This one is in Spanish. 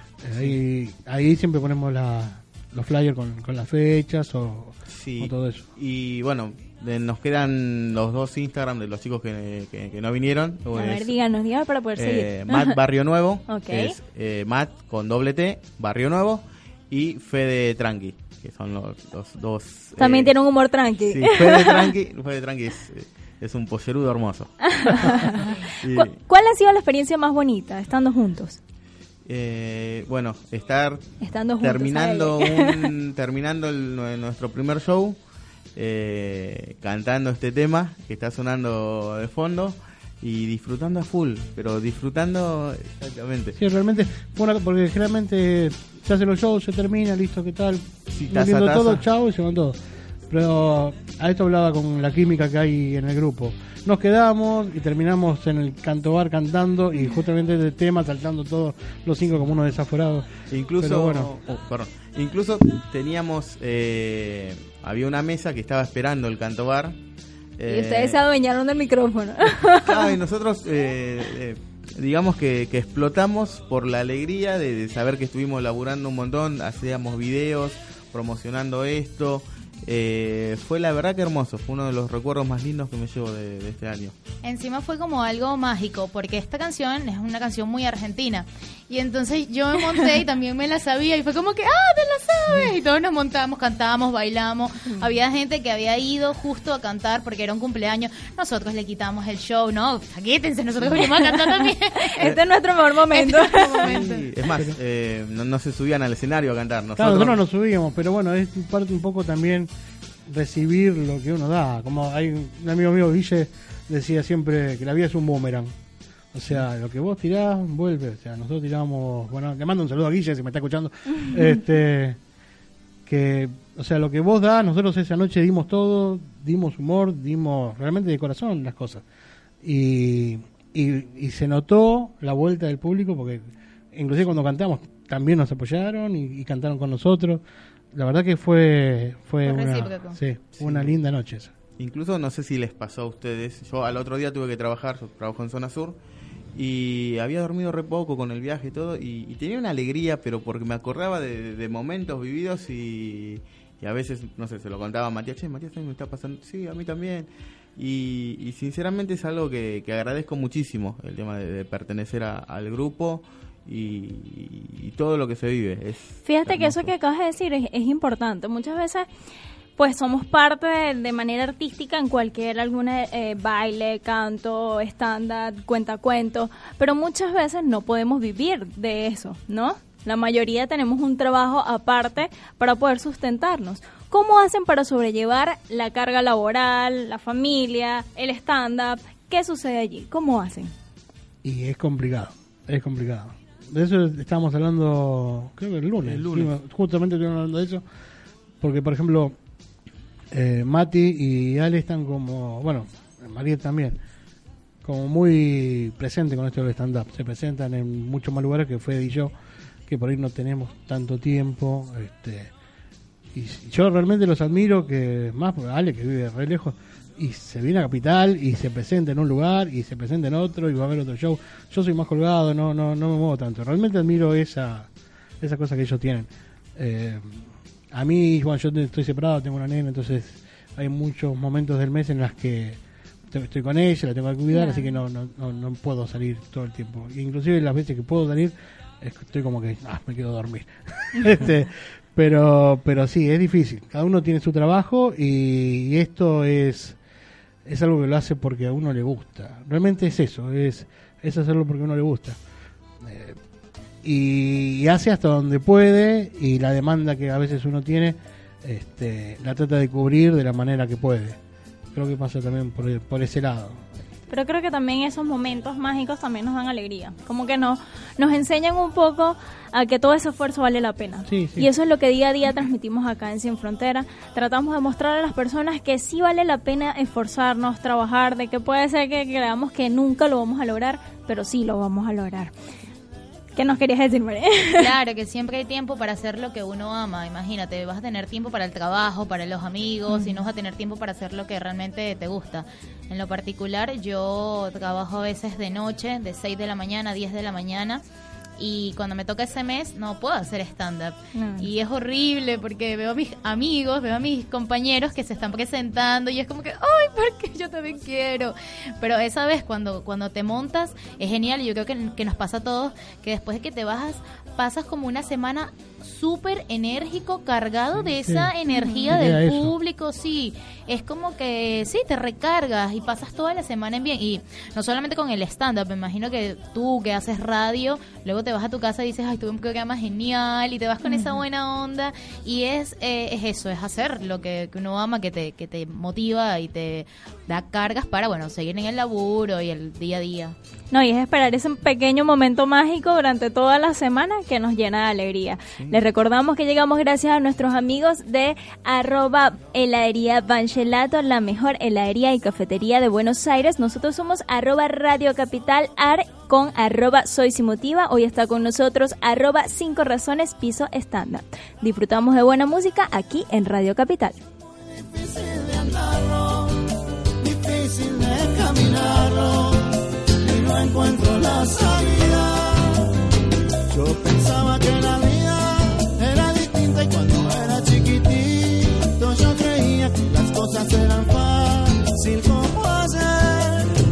eh, Ahí, ahí siempre ponemos la, los flyers con, con las fechas o, Sí. o todo eso. Y bueno, de- nos quedan los dos Instagram de los chicos que, que- que no vinieron. A ver, es, díganos, díganos para poder eh, seguir. Matt Barrio Nuevo, que es eh, Matt con doble T, Barrio Nuevo, y Fede Tranqui, que son los, los dos. También eh, tiene un humor tranqui. Sí, Fede Tranqui, Fede Tranqui es, es un pollerudo hermoso. Y, ¿Cu- ¿Cuál ha sido la experiencia más bonita estando juntos? Eh, bueno, estar Estando juntos. terminando un, terminando el- nue- nuestro primer show eh, cantando este tema que está sonando de fondo y disfrutando a full, pero disfrutando exactamente. Sí, realmente, fue una- porque generalmente se hacen los shows, se termina, listo, ¿qué tal? Sí, taza, taza. todo, chao, y se van todos. Pero a esto hablaba con la química que hay en el grupo. Nos quedamos y terminamos en el canto bar cantando y justamente de tema saltando todos los cinco como unos desaforados. Incluso, Pero bueno. oh, perdón. incluso teníamos, eh, había una mesa que estaba esperando el canto bar. Y ustedes se adueñaron del micrófono. Claro, y nosotros, eh, eh, digamos que, que explotamos por la alegría de, de saber que estuvimos laburando un montón, hacíamos videos promocionando esto. Eh, fue la verdad que hermoso, fue uno de los recuerdos más lindos que me llevo de, de este año. Encima fue como algo mágico, porque esta canción es una canción muy argentina. Y entonces yo me monté y también me la sabía y fue como que, ah, te la sabes. Y todos nos montamos, cantábamos, bailamos. Había gente que había ido justo a cantar porque era un cumpleaños. Nosotros le quitamos el show, ¿no? Quítense, nosotros venimos a cantar también. este es nuestro mejor momento. Este es momento. Sí, es más, eh, no, no se subían al escenario a cantar. Claro, Nosotros, nosotros nos subíamos, pero bueno, es parte un poco también recibir lo que uno da. Como hay un amigo mío, Guille, decía siempre que la vida es un boomerang. O sea, lo que vos tirás, vuelve. O sea, nosotros tiramos, bueno, le mando un saludo a Guille si me está escuchando. este que, o sea, lo que vos das, nosotros esa noche dimos todo, dimos humor, dimos realmente de corazón las cosas. Y, y, y se notó la vuelta del público porque inclusive cuando cantamos también nos apoyaron y, y cantaron con nosotros. La verdad que fue fue una, sí, linda noche esa. Incluso no sé si les pasó a ustedes. Yo al otro día tuve que trabajar, yo trabajo en zona sur y había dormido re poco con el viaje y todo y, y tenía una alegría, pero porque me acordaba de, de momentos vividos y, y a veces, no sé, se lo contaba a Matías, che, Matías, ¿sabes me está pasando? Sí, a mí también. Y, y sinceramente es algo que, que agradezco muchísimo, el tema de, de pertenecer a- al grupo y, y todo lo que se vive. Es Fíjate que eso que acabas de decir es, es importante. Muchas veces, pues somos parte de, de manera artística en cualquier alguna eh, baile, canto, stand-up, cuentacuentos, pero muchas veces no podemos vivir de eso, ¿no? La mayoría tenemos un trabajo aparte para poder sustentarnos. ¿Cómo hacen para sobrellevar la carga laboral, la familia, el stand-up? ¿Qué sucede allí? ¿Cómo hacen? Y es complicado, es complicado. De eso estábamos hablando, creo que el lunes. El lunes. Sí, justamente estuvimos hablando de eso. Porque, por ejemplo, eh, Mati y Ale están como, bueno, María también, como muy presente con esto del stand-up. Se presentan en muchos más lugares que Fede y yo, que por ahí no tenemos tanto tiempo. Este, y yo realmente los admiro, que más porque Ale, que vive re lejos, y se viene a Capital y se presenta en un lugar y se presenta en otro y va a haber otro show. Yo soy más colgado, no no no me muevo tanto. Realmente admiro esa esa cosa que ellos tienen. Eh, a mí, bueno, yo estoy separado, tengo una nena, entonces hay muchos momentos del mes en las que estoy con ella, la tengo que cuidar, así que no, no, no, no puedo salir todo el tiempo. Inclusive las veces que puedo salir, estoy como que, ah, me quedo a dormir. este, pero, pero sí, es difícil. Cada uno tiene su trabajo y, y esto es, es algo que lo hace porque a uno le gusta. Realmente es eso, es, es hacerlo porque a uno le gusta. Eh, y, hace hasta donde puede y la demanda que a veces uno tiene este, la trata de cubrir de la manera que puede. Creo que pasa también por, por ese lado. Pero creo que también esos momentos mágicos también nos dan alegría. Como que nos, nos enseñan un poco a que todo ese esfuerzo vale la pena. Sí, sí. Y eso es lo que día a día transmitimos acá en Sin Frontera. Tratamos de mostrar a las personas que sí vale la pena esforzarnos, trabajar, de que puede ser que creamos que nunca lo vamos a lograr, pero sí lo vamos a lograr. ¿Qué nos querías decir, María? Claro, que siempre hay tiempo para hacer lo que uno ama. Imagínate, vas a tener tiempo para el trabajo, para los amigos, y no vas a tener tiempo para hacer lo que realmente te gusta. En lo particular, yo trabajo a veces de noche, de 6 de la mañana a 10 de la mañana. Y cuando me toca ese mes no puedo hacer stand-up. No. Y es horrible porque veo a mis amigos, veo a mis compañeros que se están presentando y es como que, ¡ay, porque yo también quiero! Pero esa vez cuando, cuando te montas es genial y yo creo que, que nos pasa a todos que después de que te bajas pasas como una semana súper enérgico, cargado de Sí. esa energía del eso. público, sí. Es como que, sí, te recargas y pasas toda la semana en bien. Y no solamente con el stand-up, me imagino que tú que haces radio, luego te vas a tu casa y dices, ay, tuve un programa genial y te vas con esa buena onda. Y es, eh, es eso, es hacer lo que, que uno ama, que te, que te motiva y te da cargas para, bueno, seguir en el laburo y el día a día. No, y es esperar ese pequeño momento mágico durante toda la semana que nos llena de alegría. Les recordamos que llegamos gracias a nuestros amigos de arroba heladería Banchelato, la mejor heladería y cafetería de Buenos Aires. Nosotros somos arroba Radio Capital Ar con arroba Soy Simotiva. Hoy está con nosotros arroba Cinco Razones Piso Estándar. Disfrutamos de buena música aquí en Radio Capital. difícil de andarlo, difícil de caminarlo, y no encuentro la salida. Yo pensaba que la y cuando era chiquitito yo creía que las cosas eran fácil como ayer,